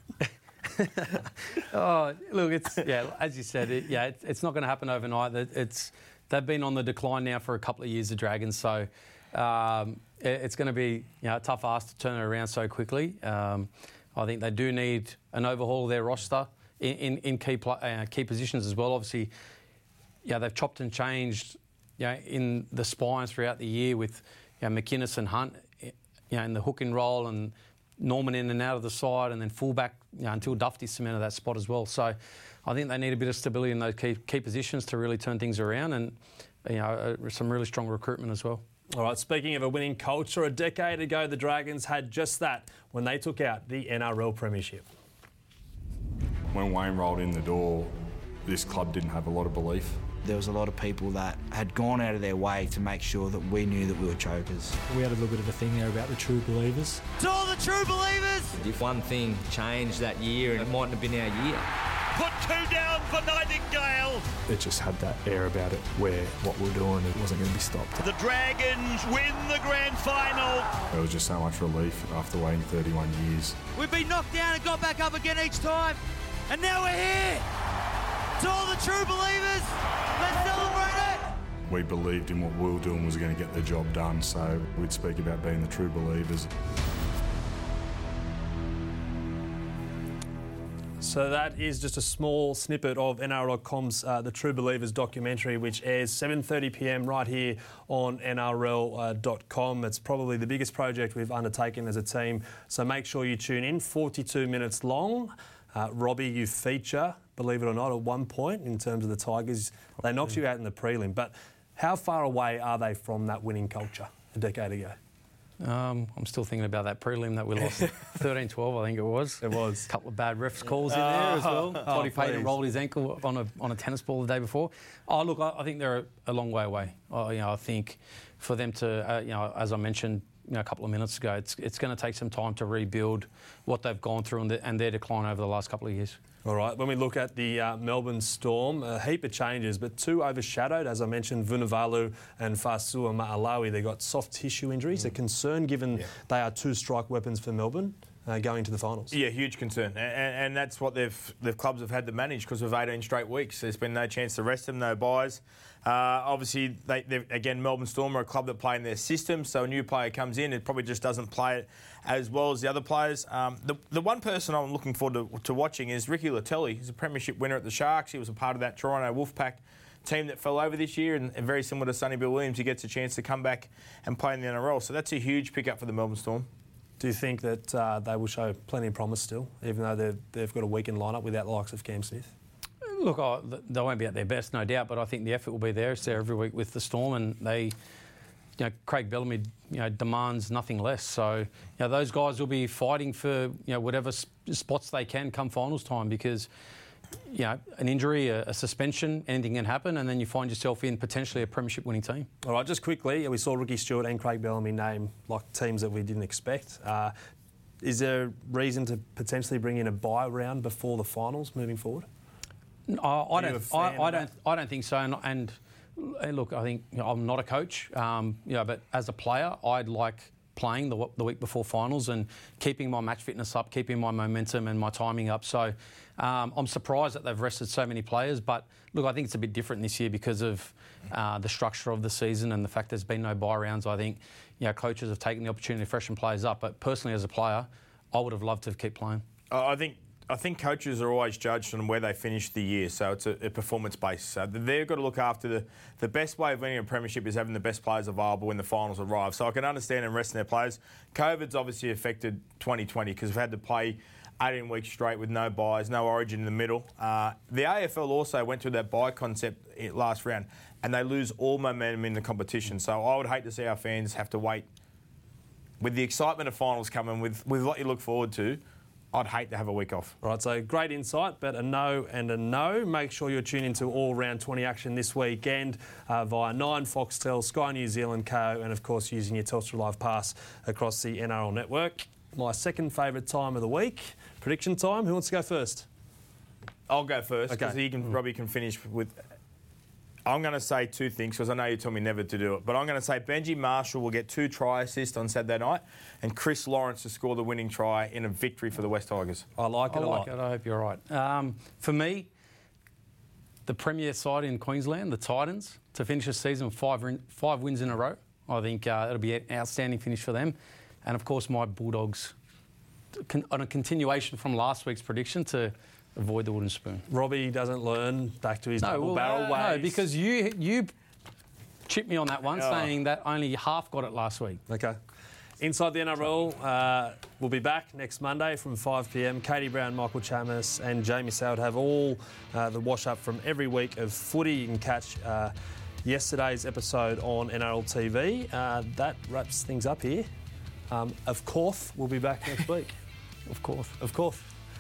oh, look, it's yeah, as you said, it, yeah, it, it's not going to happen overnight. It's they've been on the decline now for a couple of years, the Dragons. So um, it's going to be you know, a tough ask to turn it around so quickly. Um, I think they do need an overhaul of their roster in, in, in key, uh, key positions as well. Obviously, yeah, they've chopped and changed you know, in the spines throughout the year with you know, McInnes and Hunt you know, in the hooking role and Norman in and out of the side and then fullback you know, until Dufty cemented that spot as well. So I think they need a bit of stability in those key, key positions to really turn things around and you know, uh, some really strong recruitment as well. All right, speaking of a winning culture, a decade ago the Dragons had just that when they took out the NRL Premiership. When Wayne rolled in the door, this club didn't have a lot of belief. There was a lot of people that had gone out of their way to make sure that we knew that we were chokers. We had a little bit of a thing there about the true believers. To all the true believers! If one thing changed that year, it mightn't have been our year. Put two down for Nightingale. It just had that air about it where what we are doing it wasn't going to be stopped. The Dragons win the grand final. It was just so much relief after waiting 31 years. We've been knocked down and got back up again each time, and now we're here. To all the true believers, let's celebrate it. We believed in what we were doing was going to get the job done, so we'd speak about being the true believers. So that is just a small snippet of NRL.com's uh, The True Believers documentary, which airs 7:30 p.m. right here on NRL.com. It's probably the biggest project we've undertaken as a team, so make sure you tune in. 42 minutes long. Uh, Robbie, you feature, believe it or not, at one point in terms of the Tigers. They knocked you out in the prelim, but how far away are they from that winning culture a decade ago? Um, I'm still thinking about that prelim that we lost 13-12, I think it was. It was. A couple of bad refs calls in there as well. Toddy Payten rolled his ankle on a on a tennis ball the day before. Oh, look, I, I think they're a, a long way away. Oh, you know, I think for them to, uh, you know, as I mentioned. You know, a couple of minutes ago, it's, it's going to take some time to rebuild what they've gone through and, the, and their decline over the last couple of years. All right, when we look at the uh, Melbourne Storm, a heap of changes, but two overshadowed, as I mentioned, Vunivalu and Fa'asuamaleaui. They got soft tissue injuries, a concern given they are two strike weapons for Melbourne uh, going to the finals. Yeah, huge concern, and, and, and that's what they've the clubs have had to manage because of 18 straight weeks. There's been no chance to rest them, no buys. Uh, obviously, they, again, Melbourne Storm are a club that play in their system, so a new player comes in, it probably just doesn't play it as well as the other players. Um, the, the one person I'm looking forward to, to watching is Ricky Leutele. He's a premiership winner at the Sharks. He was a part of that Toronto Wolfpack team that fell over this year, and, and very similar to Sonny Bill Williams, he gets a chance to come back and play in the NRL. So that's a huge pickup for the Melbourne Storm. Do you think that uh, they will show plenty of promise still, even though they've, they've got a weakened lineup without the likes of Cam Smith? Look, they won't be at their best, no doubt, but I think the effort will be there. It's there every week with the Storm, and they, you know, Craig Bellamy, you know, demands nothing less. So, you know, those guys will be fighting for you know whatever spots they can come finals time because. You know, an injury, a, a suspension, anything can happen, and then you find yourself in potentially a premiership winning team. All right, just quickly, we saw Ricky Stuart and Craig Bellamy name like teams that we didn't expect. Uh, is there reason to potentially bring in a buy round before the finals moving forward? I, I Are you a don't. I, I don't. I don't think so. And, and uh, look, I think you know, I'm not a coach. Um, you know, but as a player, I'd like playing the, the week before finals and keeping my match fitness up, keeping my momentum and my timing up. So um, I'm surprised that they've rested so many players. But look, I think it's a bit different this year because of uh, the structure of the season and the fact there's been no buy rounds. I think you know coaches have taken the opportunity to freshen players up. But personally, as a player, I would have loved to keep playing. I think I think coaches are always judged on where they finish the year, so it's a, a performance base. So they've got to look after the the best way of winning a premiership is having the best players available when the finals arrive. So I can understand them resting their players. COVID's obviously affected 2020 because we've had to play. 18 weeks straight with no buys, no origin in the middle. Uh, the AFL also went through that buy concept last round, and they lose all momentum in the competition. So I would hate to see our fans have to wait with the excitement of finals coming, with, with what you look forward to, I'd hate to have a week off. All right, so great insight, but a no and a no. Make sure you're tuned into all round 20 action this weekend uh, via 9 Foxtel, Sky New Zealand Co, and of course using your Telstra Live Pass across the NRL network. My second favourite time of the week, prediction time. Who wants to go first? I'll go first because Okay. he can Robbie can finish with. I'm going to say two things because I know you told me never to do it, but I'm going to say Benji Marshall will get two try assists on Saturday night, and Chris Lawrence to score the winning try in a victory for the West Tigers. I like it I a like lot. it. I hope you're right. Um, for me, the premier side in Queensland, the Titans, to finish the season with five, win- five wins in a row. I think uh, it'll be an outstanding finish for them. And of course, my Bulldogs con- on a continuation from last week's prediction to avoid the wooden spoon. Robbie doesn't learn back to his double well, barrel no, ways. no, because you you chipped me on that one, Oh. saying that only half got it last week. Okay. Inside the NRL, uh, we'll be back next Monday from 5 pm. Katie Brown, Michael Chammas, and Jamie Soward have all uh, the wash up from every week of footy. You can catch uh, yesterday's episode on NRL TV. Uh, that wraps things up here. Um, of course, we'll be back next week. Of course. Of course.